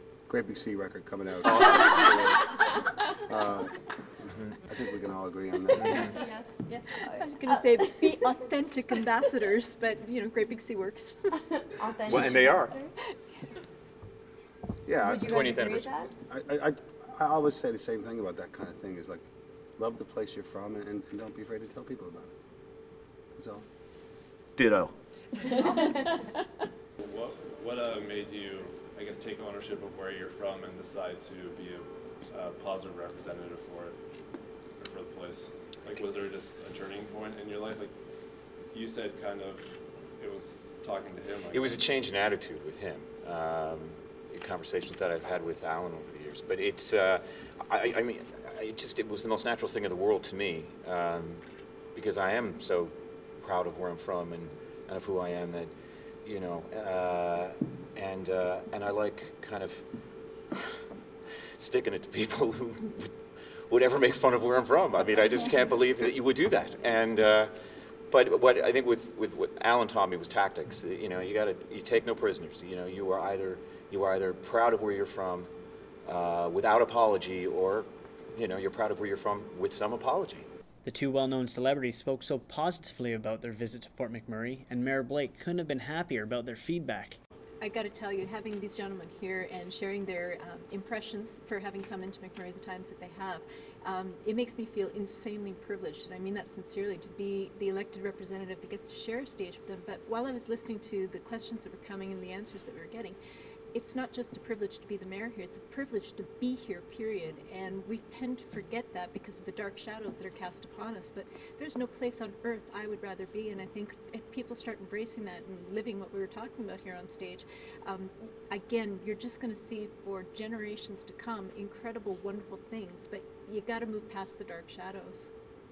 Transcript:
Great Big Sea record coming out. uh, I think we can all agree on that. I was going to say be authentic ambassadors, but you know, Great Big Sea works. Authentic Well, and they are. Ambassadors? Yeah, Would you 20th guys agree with anniversary. that? I, I, I always say the same thing about that kind of thing is like, love the place you're from and, and don't be afraid to tell people about it. That's all. Ditto. What, what uh, made you, I guess, take ownership of where you're from and decide to be a, a positive representative for it, or for the place? Like, was there just a turning point in your life? Like, you said kind of, it was talking to him. I It was a change in attitude with him. Um, in conversations that I've had with Alan over the years, but it's, uh, I, I mean, it just it was the most natural thing in the world to me um, because I am so proud of where I'm from and, and of who I am that, you know, uh, and uh, and I like kind of sticking it to people who would ever make fun of where I'm from. I mean, I just can't believe that you would do that. And uh, but what I think with, with what Alan taught me was tactics. You know, you got to you take no prisoners. You know, you are either you are either proud of where you're from uh, without apology, or you know you're proud of where you're from with some apology. The two well known celebrities spoke so positively about their visit to Fort McMurray, and Mayor Blake couldn't have been happier about their feedback. I got to tell you, having these gentlemen here and sharing their um, impressions for having come into McMurray the times that they have, um, it makes me feel insanely privileged, and I mean that sincerely, to be the elected representative that gets to share a stage with them. But while I was listening to the questions that were coming and the answers that we were getting, it's not just a privilege to be the mayor here, it's a privilege to be here, period. And we tend to forget that because of the dark shadows that are cast upon us. But there's no place on earth I would rather be. And I think if people start embracing that and living what we were talking about here on stage, um, again, you're just going to see for generations to come incredible, wonderful things. But you got to move past the dark shadows.